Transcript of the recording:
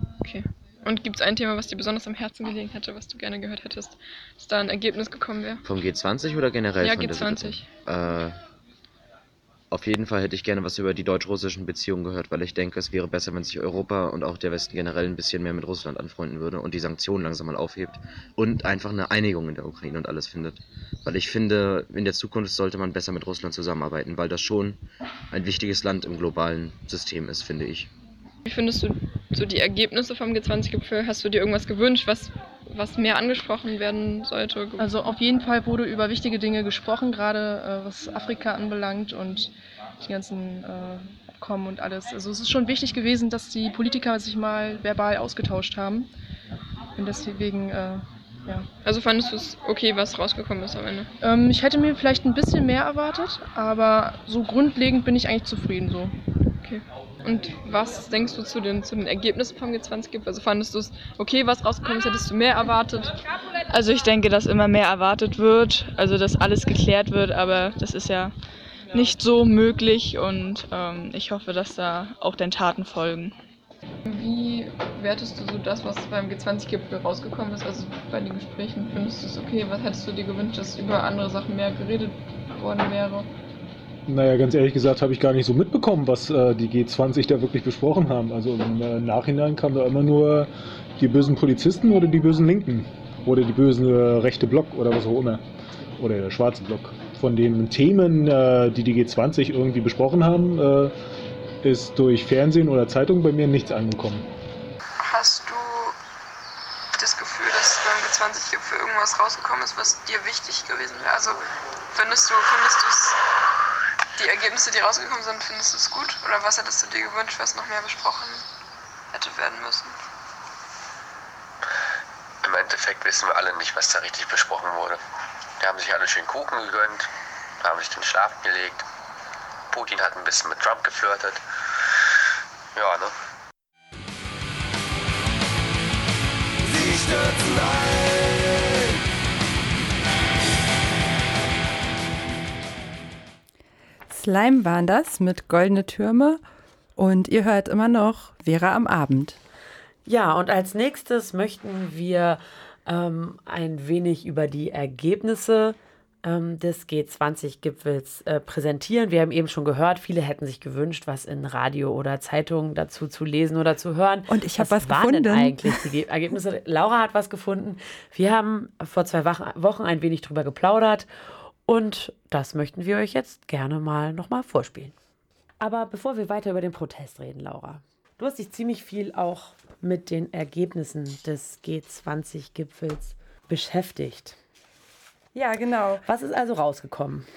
Okay. Und gibt es ein Thema, was dir besonders am Herzen gelegen hätte, was du gerne gehört hättest, dass da ein Ergebnis gekommen wäre? Vom G20 oder generell? Ja, von G20. Äh, auf jeden Fall hätte ich gerne was über die deutsch-russischen Beziehungen gehört, weil ich denke, es wäre besser, wenn sich Europa und auch der Westen generell ein bisschen mehr mit Russland anfreunden würde und die Sanktionen langsam mal aufhebt und einfach eine Einigung in der Ukraine und alles findet. Weil ich finde, in der Zukunft sollte man besser mit Russland zusammenarbeiten, weil das schon ein wichtiges Land im globalen System ist, finde ich. Wie findest du so die Ergebnisse vom G20-Gipfel? Hast du dir irgendwas gewünscht, was, was mehr angesprochen werden sollte? Also auf jeden Fall wurde über wichtige Dinge gesprochen, gerade äh, was Afrika anbelangt und die ganzen äh, Abkommen und alles. Also es ist schon wichtig gewesen, dass die Politiker sich mal verbal ausgetauscht haben. Und deswegen äh, Ja. Also fandest du es okay, was rausgekommen ist am Ende? Ähm, ich hätte mir vielleicht ein bisschen mehr erwartet, aber so grundlegend bin ich eigentlich zufrieden so. Und was denkst du zu den, zu den Ergebnissen vom G20-Gipfel? Also fandest du es okay, was rausgekommen ist? Hättest du mehr erwartet? Also ich denke, dass immer mehr erwartet wird, also dass alles geklärt wird, aber das ist ja nicht so möglich und ähm, ich hoffe, dass da auch den Taten folgen. Wie wertest du so das, was beim G20-Gipfel rausgekommen ist? Also bei den Gesprächen, findest du es okay? Was hättest du dir gewünscht, dass über andere Sachen mehr geredet worden wäre? Naja, ganz ehrlich gesagt habe ich gar nicht so mitbekommen, was äh, die G20 da wirklich besprochen haben. Also im äh, Nachhinein kam da immer nur die bösen Polizisten oder die bösen Linken oder die bösen äh, rechte Block oder was auch immer. Oder der schwarze Block. Von den Themen, äh, die die G20 irgendwie besprochen haben, äh, ist durch Fernsehen oder Zeitung bei mir nichts angekommen. Hast du das Gefühl, dass beim G20-Gipfel irgendwas rausgekommen ist, was dir wichtig gewesen wäre? Also findest du, findest du es, die Ergebnisse, die rausgekommen sind, findest du es gut? Oder was hättest du dir gewünscht, was noch mehr besprochen hätte werden müssen? Im Endeffekt wissen wir alle nicht, was da richtig besprochen wurde. Die haben sich alle schön Kuchen gegönnt, haben sich den Schlaf gelegt. Putin hat ein bisschen mit Trump geflirtet. Ja, ne? Slime waren das mit Goldene Türme und ihr hört immer noch Vera am Abend. Ja, und als nächstes möchten wir ähm, ein wenig über die Ergebnisse ähm, des G20-Gipfels äh, präsentieren. Wir haben eben schon gehört, viele hätten sich gewünscht, was in Radio oder Zeitungen dazu zu lesen oder zu hören. Und ich habe was waren gefunden. denn eigentlich die Ge- Ergebnisse? Laura hat was gefunden. Wir haben vor zwei Wochen- Wochen ein wenig drüber geplaudert und das möchten wir euch jetzt gerne mal nochmal vorspielen. Aber bevor wir weiter über den Protest reden, Laura, du hast dich ziemlich viel auch mit den Ergebnissen des G20-Gipfels beschäftigt. Ja, genau. Was ist also rausgekommen?